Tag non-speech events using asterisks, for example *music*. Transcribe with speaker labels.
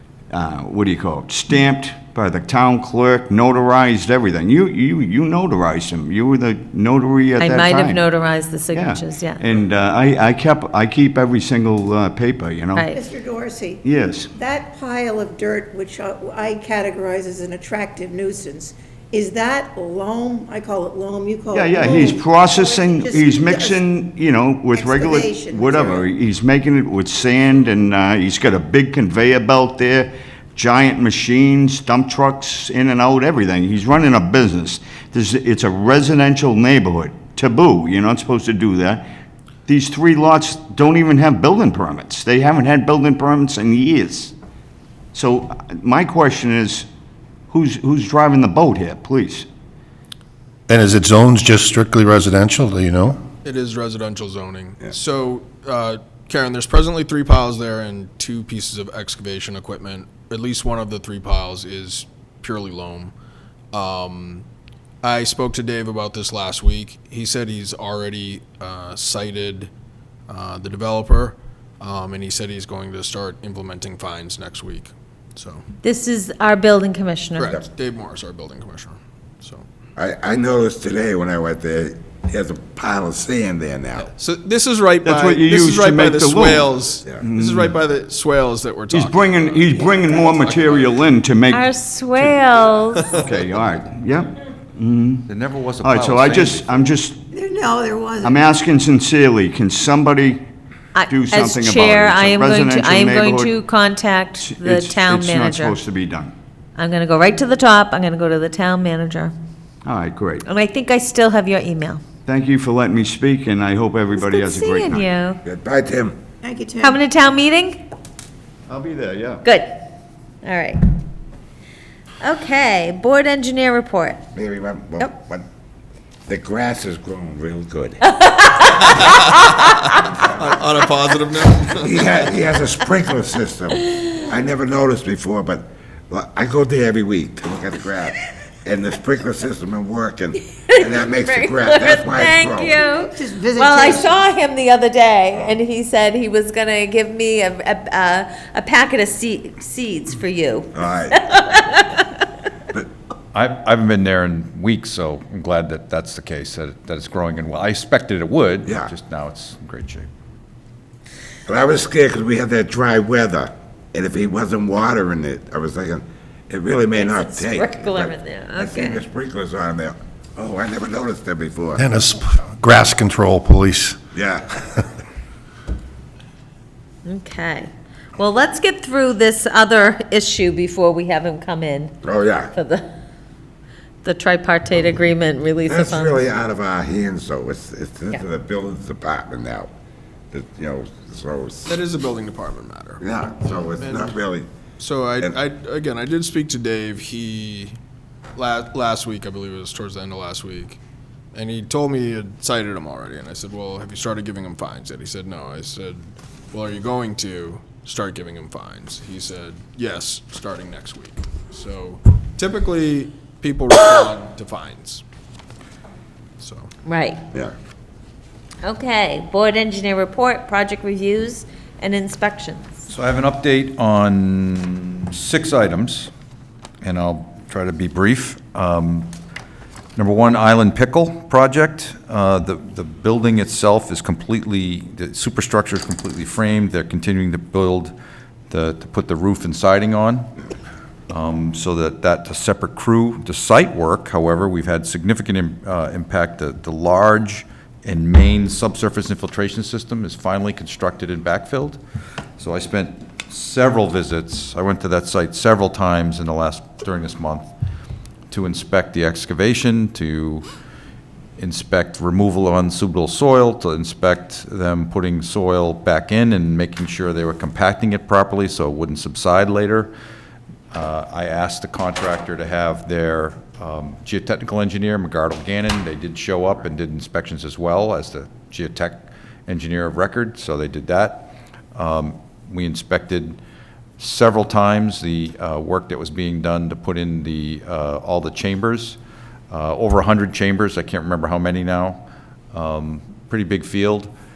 Speaker 1: uh, what do you call it, stamped by the town clerk, notarized, everything. You, you, you notarized them. You were the notary at that
Speaker 2: I
Speaker 1: time.
Speaker 2: might have notarized the
Speaker 1: Yeah.
Speaker 2: signatures, yeah.
Speaker 1: And uh, I, I kept, I keep every single uh, paper, you know?
Speaker 2: Right.
Speaker 3: Mr. Dorsey,
Speaker 1: Yes.
Speaker 3: that pile of dirt, which I I categorize as an attractive nuisance, is that loam? I call it loam, you call it
Speaker 1: Yeah,
Speaker 3: loam.
Speaker 1: yeah, he's
Speaker 3: Or is it
Speaker 1: processing,
Speaker 3: just
Speaker 1: he's
Speaker 3: dust?
Speaker 1: mixing, you know, with regular,
Speaker 3: Excavation
Speaker 1: whatever.
Speaker 3: material.
Speaker 1: He's making it with sand, and uh, he's got a big conveyor belt there, giant machines, dump trucks, in and out, everything. He's running a business. This, it's a residential neighborhood, taboo, you're not supposed to do that. These three lots don't even have building permits. They haven't had building permits in years. So uh, my question is, who's, who's driving the boat here, please?
Speaker 4: And is it zones just strictly residential, do you know?
Speaker 5: It is residential zoning. So, uh, Karen, there's presently three piles there and two pieces of excavation equipment. At least one of the three piles is purely loam. Um, I spoke to Dave about this last week. He said he's already uh, cited uh, the developer, um, and he said he's going to start implementing fines next week. So,
Speaker 2: This is our building commissioner.
Speaker 5: correct. Dave Morris, our building commissioner. So.
Speaker 6: I, I noticed today when I went there, there's a pile of sand there now.
Speaker 5: So this is right
Speaker 1: That's
Speaker 5: by
Speaker 1: what you
Speaker 5: this
Speaker 1: use
Speaker 5: is
Speaker 1: to
Speaker 5: right by
Speaker 1: make
Speaker 5: the,
Speaker 1: the loom.
Speaker 5: swales.
Speaker 6: Yeah.
Speaker 5: This is right by the swales that we're talking.
Speaker 1: He's bringing,
Speaker 5: about.
Speaker 1: he's bringing more material in to make,
Speaker 2: Our swales,
Speaker 1: okay, all right, yeah. Mm-hmm.
Speaker 7: There never was a
Speaker 1: All right,
Speaker 7: pile of
Speaker 1: so I
Speaker 7: sand
Speaker 1: just, I'm just,
Speaker 3: There- No, there wasn't.
Speaker 1: I'm asking sincerely, can somebody
Speaker 2: I-
Speaker 1: do
Speaker 2: as
Speaker 1: something about it?
Speaker 2: chair,
Speaker 1: It's a
Speaker 2: I am going to, I
Speaker 1: residential
Speaker 2: am going to
Speaker 1: neighborhood.
Speaker 2: contact the
Speaker 1: It's-
Speaker 2: town
Speaker 1: It's not
Speaker 2: manager.
Speaker 1: supposed to be done.
Speaker 2: I'm going to go right to the top, I'm going to go to the town manager.
Speaker 1: All right, great.
Speaker 2: And I think I still have your email.
Speaker 1: Thank you for letting me speak, and I hope everybody
Speaker 2: Good
Speaker 1: has a great
Speaker 2: seeing
Speaker 1: night.
Speaker 2: you.
Speaker 6: Goodbye, Tim.
Speaker 3: Thank you, Tim.
Speaker 2: Coming to town meeting?
Speaker 1: I'll be there, yeah.
Speaker 2: Good. All right. Okay, board engineer report.
Speaker 6: Maybe one, one-
Speaker 2: Yep.
Speaker 6: one- the grass has grown real
Speaker 2: *laughs*
Speaker 6: good.
Speaker 5: on a positive note. *laughs*
Speaker 6: He has, he has a sprinkler system. I never noticed before, but well, I go there every week to look at the grass. And the sprinkler system is working, and that makes the grass, that's why it's
Speaker 2: Thank
Speaker 6: growing.
Speaker 2: you.
Speaker 3: Just visitation.
Speaker 2: Well, I saw him the other day, and he said he was gonna give me a, a- a, a packet of se- seeds for you.
Speaker 6: All right,
Speaker 7: I I haven't been there in weeks, so I'm glad that that's the case, that it- that it's growing and well. I expected it would,
Speaker 6: Yeah.
Speaker 7: just now it's in great shape.
Speaker 6: but I was scared because we had that dry weather, and if he wasn't watering it, I was thinking, it really may not
Speaker 2: a
Speaker 6: take.
Speaker 2: sprinkler
Speaker 6: but
Speaker 2: in there,
Speaker 6: I seen
Speaker 2: okay.
Speaker 6: the sprinklers on there. Oh, I never noticed them before.
Speaker 4: And it's grass control police.
Speaker 6: Yeah. *laughs*
Speaker 2: Okay. Well, let's get through this other issue before we have him come in
Speaker 6: Oh, yeah.
Speaker 2: for the, the tripartite agreement release of
Speaker 6: That's
Speaker 2: funds.
Speaker 6: really out of our hands, though. It's, it's into
Speaker 2: Yeah.
Speaker 6: the buildings department now. It, you know, so, it's-
Speaker 5: that is a building department matter.
Speaker 6: yeah, so it's not really,
Speaker 5: So I,
Speaker 6: And-
Speaker 5: I again, I did speak to Dave. He last last week, I believe it was towards the end of last week, and he told me he had cited him already. And I said, "Well, have you started giving him fines?" yet?" he said, "No." I said, "Well, are you going to start giving him fines?" He said, "Yes, starting next week." So typically, people respond to fines. So.
Speaker 2: Right.
Speaker 6: yeah.
Speaker 2: Okay, board engineer report, project reviews and inspections.
Speaker 7: So I have an update on six items, and I'll try to be brief. Um, Number one, Island Pickle Project. Uh, The the building itself is completely, the superstructure is completely framed. They're continuing to build, the- to put the roof and siding on um, so that that's a separate crew. The site work, however, we've had significant im- uh, impact. The, the large and main subsurface infiltration system is finally constructed and backfilled. So I spent several visits, I went to that site several times in the last, during this month, to inspect the excavation, to inspect removal of unsuitable soil, to inspect them putting soil back in and making sure they were compacting it properly so it wouldn't subside later. Uh, I asked the contractor to have their um, geotechnical engineer, McGardle Gannon, they did show up and did inspections as well as the geotech engineer of record, so they did that. Um, We inspected several times the uh, work that was being done to put in the, uh, all the chambers, uh, over 100 chambers, I can't remember how many now. Um, Pretty big field.